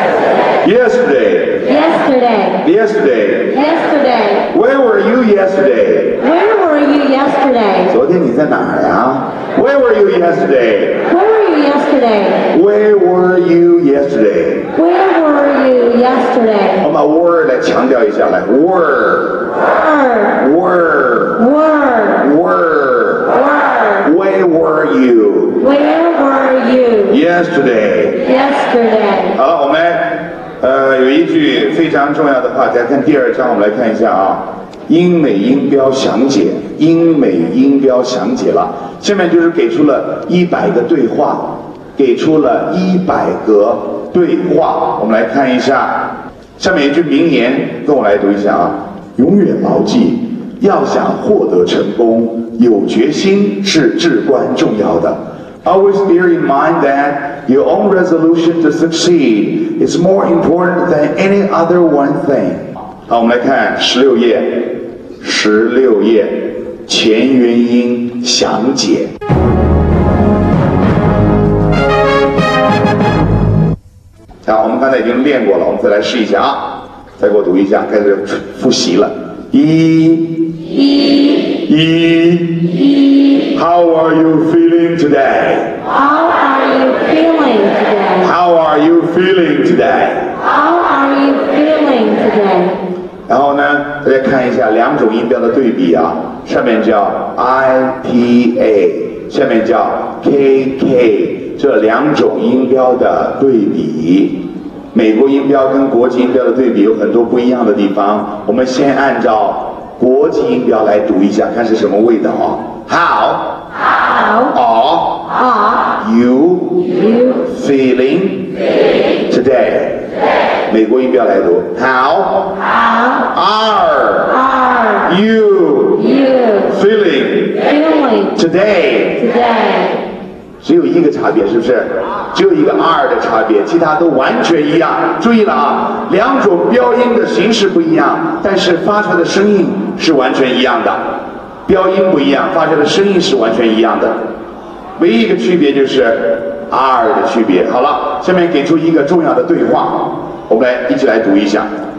Yesterday. Yesterday. Yesterday. Yesterday. Where were you yesterday? Where were you yesterday? 昨天你在哪儿啊？Where were you yesterday? Where were you yesterday? Where were you yesterday? Where were you yesterday? were, were yesterday? yesterday? 好了，我们呃有一句非常重要的话，再看第二章，我们来看一下啊。英美音标详解，英美音标详解了。下面就是给出了一百个对话，给出了一百个对话。我们来看一下，下面一句名言，跟我来读一下啊。永远牢记，要想获得成功，有决心是至关重要的。Always bear in mind that your own resolution to succeed is more important than any other one thing. 好，我们来看十六页，十六页前元音详解。好，我们刚才已经练过了，我们再来试一下啊，再给我读一下，开始复习了。一，一，How are you feeling today? How are you feeling today? How are you feeling today? How are you feeling today? 然后呢，大家看一下两种音标的对比啊，上面叫 I P A，下面叫 K K，这两种音标的对比。美国音标跟国际音标的对比有很多不一样的地方，我们先按照国际音标来读一下，看是什么味道啊 How, How are, are you, you feeling, feeling today? today? 美国音标来读。How, How are, are you, you feeling, feeling today? today? 只有一个差别，是不是？只有一个 R 的差别，其他都完全一样。注意了啊，两种标音的形式不一样，但是发出来的声音是完全一样的。标音不一样，发出的声音是完全一样的。唯一一个区别就是 R 的区别。好了，下面给出一个重要的对话，我们来一起来读一下。